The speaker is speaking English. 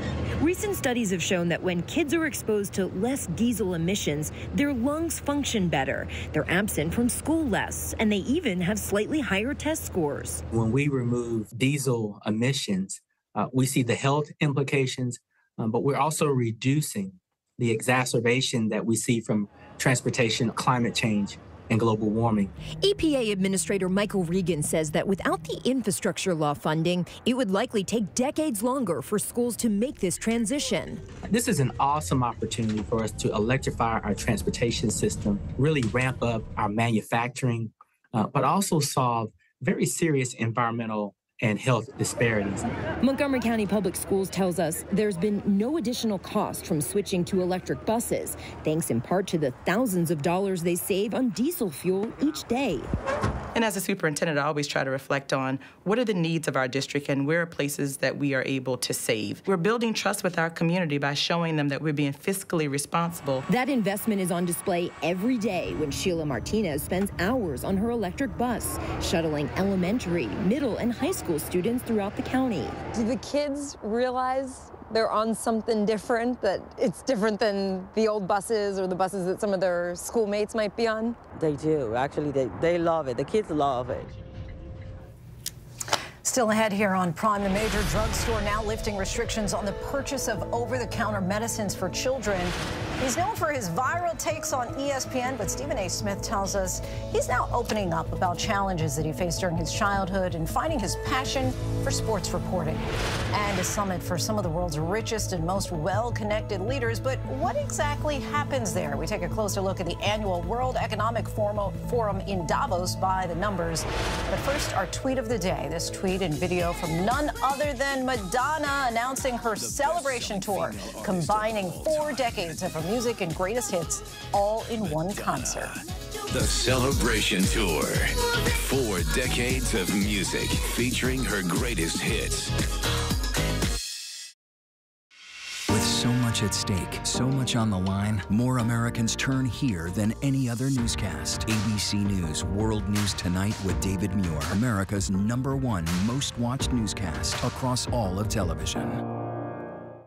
Recent studies have shown that when kids are exposed to less diesel emissions, their lungs function better. They're absent from school less, and they even have slightly higher test scores. When we remove diesel emissions, uh, we see the health implications, um, but we're also reducing the exacerbation that we see from transportation climate change and global warming. EPA Administrator Michael Regan says that without the infrastructure law funding, it would likely take decades longer for schools to make this transition. This is an awesome opportunity for us to electrify our transportation system, really ramp up our manufacturing, uh, but also solve very serious environmental and health disparities. Montgomery County Public Schools tells us there's been no additional cost from switching to electric buses, thanks in part to the thousands of dollars they save on diesel fuel each day. And as a superintendent, I always try to reflect on what are the needs of our district and where are places that we are able to save. We're building trust with our community by showing them that we're being fiscally responsible. That investment is on display every day when Sheila Martinez spends hours on her electric bus, shuttling elementary, middle, and high school students throughout the county. Do the kids realize they're on something different, that it's different than the old buses or the buses that some of their schoolmates might be on? They do. Actually, they, they love it. The kids love it. Still ahead here on Prime, the major drugstore now lifting restrictions on the purchase of over-the-counter medicines for children. He's known for his viral takes on ESPN, but Stephen A. Smith tells us he's now opening up about challenges that he faced during his childhood and finding his passion for sports reporting. And a summit for some of the world's richest and most well-connected leaders. But what exactly happens there? We take a closer look at the annual World Economic Forum in Davos by the numbers. But first, our tweet of the day. This tweet and video from none other than Madonna announcing her celebration tour, combining four decades of her music and greatest hits all in one concert. The Celebration Tour. Four decades of music featuring her greatest hits. Much much at stake, so much on the line, more Americans turn here than any other newscast. ABC News World News Tonight with David Muir, America's number one most watched newscast across all of television.